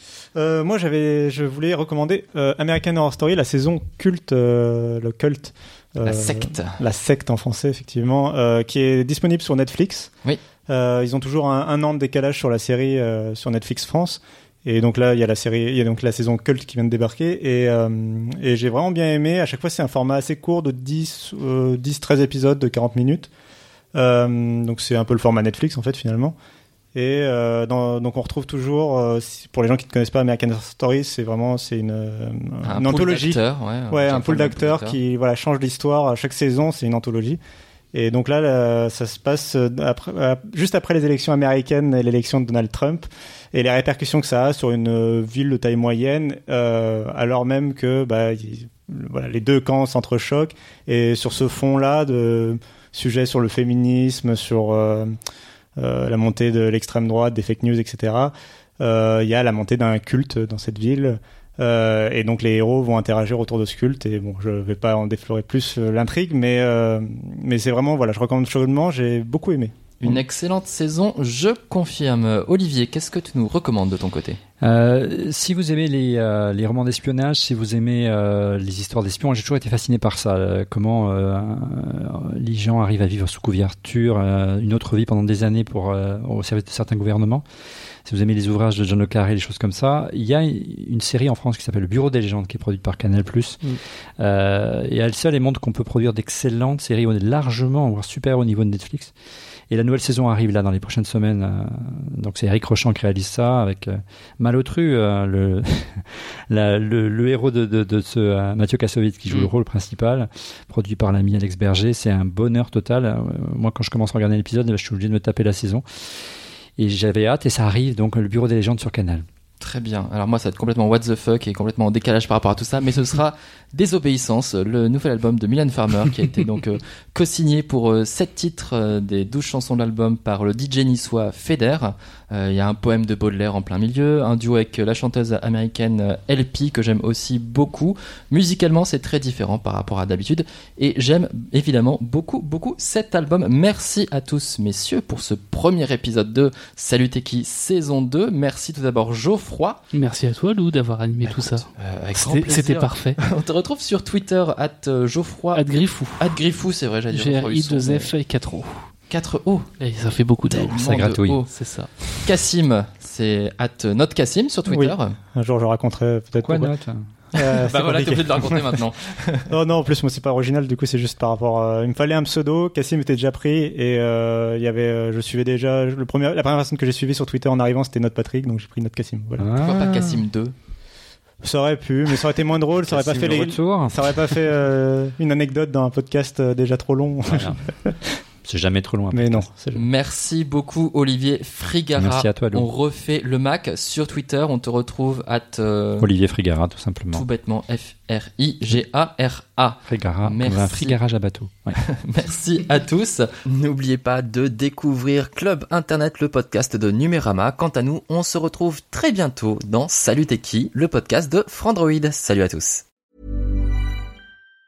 Euh, moi, j'avais, je voulais recommander euh, American Horror Story, la saison culte, euh, le culte. La euh, secte. La secte en français, effectivement, euh, qui est disponible sur Netflix. Oui. Euh, ils ont toujours un, un an de décalage sur la série euh, sur Netflix France. Et donc là, il y a la série, il y a donc la saison culte qui vient de débarquer. Et, euh, et j'ai vraiment bien aimé. À chaque fois, c'est un format assez court de 10, euh, 10 13 épisodes de 40 minutes. Euh, donc c'est un peu le format Netflix, en fait, finalement. Et euh, dans- donc on retrouve toujours, euh, pour les gens qui ne connaissent pas American Story, c'est vraiment c'est une, euh, Un une pool anthologie. d'acteurs, ouais, Ouais, un pool d'acteurs qui voilà change l'histoire à chaque saison, c'est une anthologie. Et donc là, là, ça se passe euh, après, juste après les élections américaines et l'élection de Donald Trump et les répercussions que ça a sur une ville de taille moyenne, euh, alors même que bah, il- voilà, les deux camps s'entrechoquent et sur ce fond-là de sujets sur le féminisme, sur euh, euh, la montée de l'extrême droite, des fake news, etc. euh, Il y a la montée d'un culte dans cette ville. Et donc les héros vont interagir autour de ce culte et bon je vais pas en déflorer plus l'intrigue mais mais c'est vraiment voilà je recommande chaudement j'ai beaucoup aimé Une excellente saison, je confirme. Olivier, qu'est-ce que tu nous recommandes de ton côté? Euh, si vous aimez les, euh, les romans d'espionnage, si vous aimez euh, les histoires d'espions, j'ai toujours été fasciné par ça. comment les gens arrivent à vivre sous couverture, une autre vie pendant des années pour au service de certains gouvernements. Si vous aimez les ouvrages de John le Carré, les choses comme ça, il y a une série en France qui s'appelle Le Bureau des légendes, qui est produite par Canal+. Mm. Et elle seule, elle montre qu'on peut produire d'excellentes séries, on est largement, voire super au niveau de Netflix. Et la nouvelle saison arrive là dans les prochaines semaines. euh, donc c'est Eric Rochant qui réalise ça avec euh, Malotru, euh, le, la- le, le héros de, de, de ce Mathieu Kassovitz qui joue Mm. le rôle principal, produit par l'ami Alex Berger. C'est un bonheur total. Moi, quand je commence à regarder l'épisode, je suis obligé de me taper la saison. Et j'avais hâte et ça arrive. Donc le Bureau des légendes sur Canal. Très bien. Alors moi, ça va être complètement what the fuck et complètement en décalage par rapport à tout ça, mais ce sera Désobéissance, le nouvel album de Milan Farmer qui a été donc euh, co-signé pour euh, sept titres euh, des 12 chansons de l'album par le DJ niçois Feder. Euh, Il y a un poème de Baudelaire en plein milieu, un duo avec la chanteuse américaine euh, LP que j'aime aussi beaucoup. Musicalement, c'est très différent par rapport à d'habitude et j'aime évidemment beaucoup beaucoup cet album. Merci à tous messieurs pour ce premier épisode de Salut T'es qui saison 2. Merci tout d'abord Geoffroy. Merci à toi, Lou, d'avoir animé tout ça. Euh, C'était parfait. On te retrouve sur Twitter, at euh, Geoffroy. Ad Griffou. At Griffou, c'est vrai, j'allais dire. G Geoffroy R I Husson, 2 F et 4 O. 4 O. Et ça fait beaucoup d'O. Tellement Ça de gratouille. C'est ça. Cassim, c'est at euh, notre Cassim sur Twitter. un jour je raconterai peut-être Quoi, pourquoi. note? Euh, Bah voilà, t'es obligé de le raconter maintenant. non non en plus moi c'est pas original du coup c'est juste par rapport euh, il me fallait un pseudo Cassim était déjà pris et euh, il y avait euh, je suivais déjà le premier la première personne que j'ai suivie sur Twitter en arrivant c'était Note Patrick donc j'ai pris Note Cassim voilà Pourquoi Ah. pas Cassim 2 ça aurait pu mais ça aurait été moins drôle ça aurait pas fait le les ça aurait pas fait euh, une anecdote dans un podcast euh, déjà trop long Voilà. C'est jamais trop loin. mais non Merci beaucoup Olivier Frigara. Merci à toi, Lou. On refait le Mac sur Twitter. On te retrouve at euh, Olivier Frigara, tout simplement. tout bêtement F-R-I-G-A-R-A. Frigara, comme Merci. un frigarage à bateau. Ouais. Merci à tous. N'oubliez pas de découvrir Club Internet, le podcast de Numérama. Quant à nous, on se retrouve très bientôt dans Salut T'es qui, le podcast de Frandroid. Salut à tous.